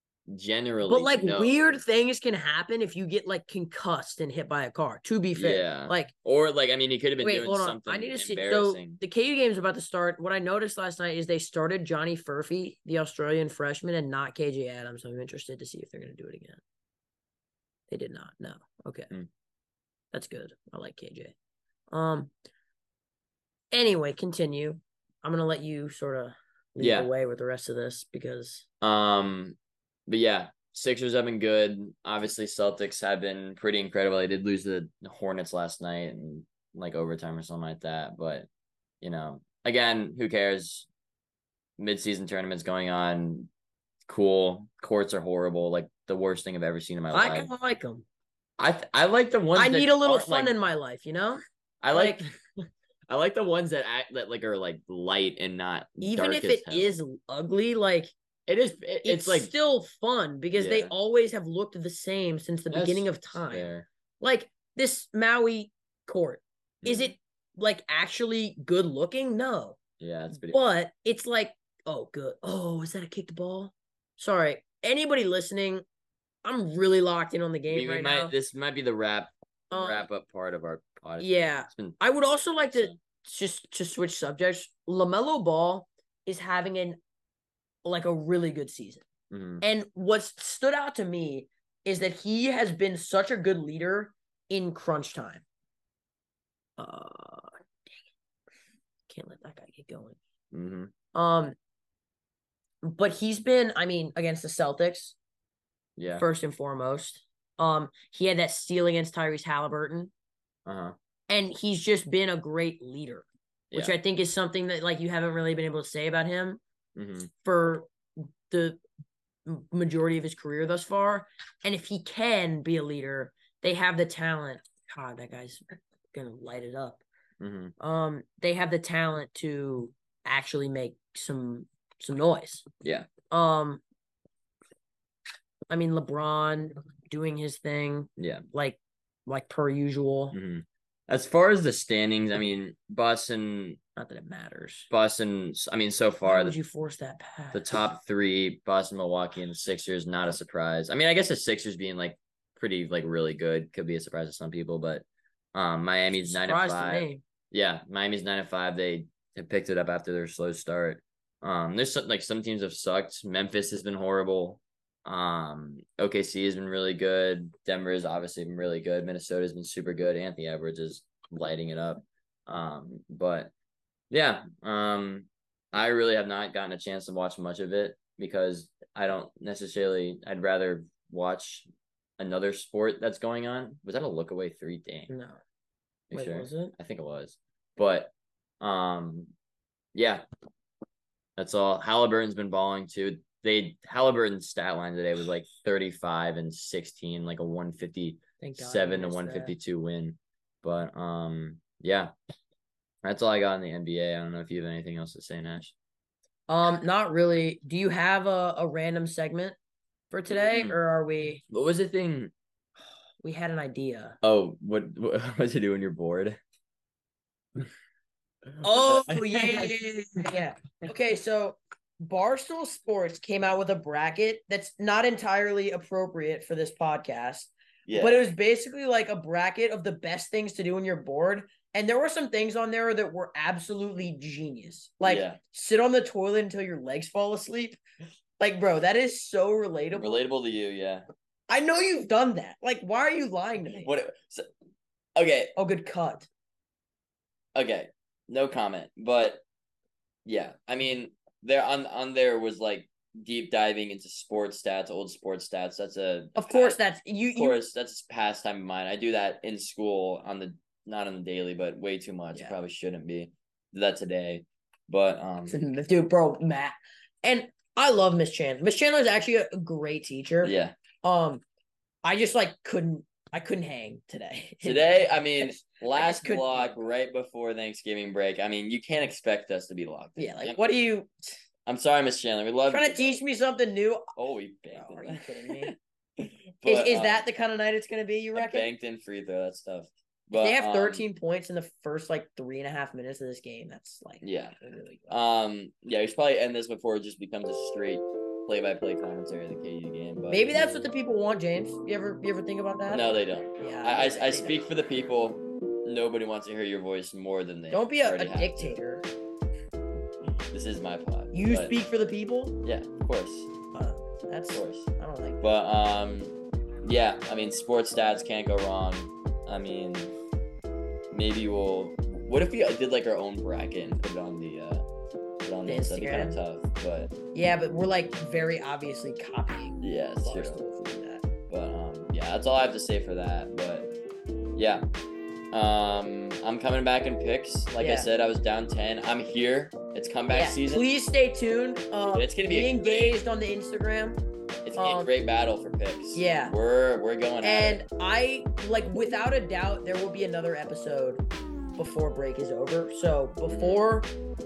generally but like know. weird things can happen if you get like concussed and hit by a car. To be fair, Yeah. like Or like I mean he could have been wait, doing hold on, something I need to see. So embarrassing. the KU game's about to start. What I noticed last night is they started Johnny Furphy, the Australian freshman, and not KJ Adams. I'm interested to see if they're gonna do it again. They did not. No. Okay. Hmm. That's good. I like KJ. Um. Anyway, continue. I'm gonna let you sort of lead Yeah. the way with the rest of this because Um, but yeah, Sixers have been good. Obviously, Celtics have been pretty incredible. They did lose to the Hornets last night and like overtime or something like that. But you know, again, who cares? Midseason tournaments going on. Cool. Courts are horrible. Like the worst thing I've ever seen in my I life. kind of like them. I th- I like the ones. I that need a little aren't, fun like- in my life, you know. I like. I like the ones that act that like are like light and not Even dark if as it hell. is ugly, like it is it- it's, it's, like still fun because they Yeah. always have looked the same since the That's beginning of time. fair. Like this Maui court, is Mhm. it like actually good looking? No, Yeah, it's pretty. but it's like oh good. Oh, is that a kicked ball? Sorry, anybody listening, I'm really locked in on the game we, we right might now. this might be the wrap Um, wrap up part of our podcast. yeah. It's been I would also like to so- just to switch subjects. Lamelo Ball is having an like a really good season, mhm, and what stood out to me is that he has been such a good leader in crunch time. Uh, dang it. can't let that guy get going. mhm. Um, but he's been, I mean, against the Celtics Yeah. first and foremost. Um, he had that steal against Tyrese Halliburton, uh-huh. and he's just been a great leader which Yeah. I think is something that like you haven't really been able to say about him mhm, for the m- majority of his career thus far. And if he can be a leader, they have the talent. God, that guy's gonna light it up. mhm. Um, they have the talent to actually make some some noise. Yeah. Um, I mean LeBron doing his thing Yeah. like like per usual. mhm. As far as the standings, I mean Boston Not that it matters. Boston I mean so Why far would the, you force that pass? the top 3 Boston, Milwaukee and the Sixers not a surprise. I mean I guess the Sixers being like pretty like really good could be a surprise to some people but Um, Miami's nine and Surprised the five. name. Yeah, Miami's nine and five. They have picked it up after their slow start. Um, there's some, like some teams have sucked. Memphis has been horrible. Um, OKC has been really good. Denver has obviously been really good. Minnesota has been super good. Anthony Edwards is lighting it up. Um, but yeah, um, I really have not gotten a chance to watch much of it because I don't necessarily. I'd rather watch another sport that's going on. Was that a look away three? Dang. No. You Wait, sure? was it? I think it was. But um yeah. That's all. Halliburton's been balling too. They Halliburton's stat line today was like 35 and 16, like a 157 Thank God. I to missed that. 152 win. But um yeah. That's all I got in the NBA. I don't know if you have anything else to say, Nash. Um, not really. Do you have a, a random segment for today, Mm. or are we? What was the thing? We had an idea. Oh, what what was it do when you're bored? Oh yeah, yeah, yeah, yeah, yeah. Okay, so Barstool Sports came out with a bracket that's not entirely appropriate for this podcast, yeah. but it was basically like a bracket of the best things to do when you're bored. And there were some things on there that were absolutely genius. Like Yeah. sit on the toilet until your legs fall asleep. Like, bro, that is so relatable. relatable to you, yeah. I know you've done that. Like, why are you lying to me? What so, Okay, Oh, good cut. okay no comment but yeah i mean there on on there was like deep diving into sports stats old sports stats that's a Of course, that's you. of you course that's a pastime of mine i do that in school on the not on the daily but way too much Yeah. i probably shouldn't be do that today but um dude, bro, Matt, and I love Miss Chandler. Miss Chandler is actually a a great teacher. yeah Um, I just like couldn't. I couldn't hang today. today i mean last couldn't- block right before thanksgiving break i mean you can't expect us to be locked in. yeah, like I'm- what are you i'm sorry miss chandler we love trying to teach me something new? oh we banked Bro, it. are you kidding me? But, is is um, that the kind of night it's gonna be? You A reckon? banked in free throw. That's tough. But they have um, 13 points in the first like three and a half minutes of this game. That's like Yeah. really good. Um. Yeah, we should probably end this before it just becomes a straight play-by-play commentary of the KU game. But Maybe that's what the people want, James. You ever you ever think about that? No, they don't. Yeah, I I, I they speak for the people. Nobody wants to hear your voice more than they. Don't be a, already a have to. dictator. This is my pod. You but- speak for the people. Yeah, of course, Uh, of that's course. I don't like. But um, yeah. I mean, sports stats can't go wrong. I mean, maybe we'll. What if we did like our own bracket and put it on the uh, put it on The this? That'd be kind of tough, but. Yeah, but we're like very obviously copying. Yeah, it's true. Barstool if we do that. But um, yeah, that's all I have to say for that. But yeah, um, I'm coming back in picks. Like Yeah. I said, I was down ten. I'm here. It's comeback Yeah, season. Please stay tuned. Um, It's gonna be a be great- engaged on the Instagram, It's gonna be um, a great battle for picks. yeah. we're we're going at and it. I like without a doubt there will be another episode before break is over. So before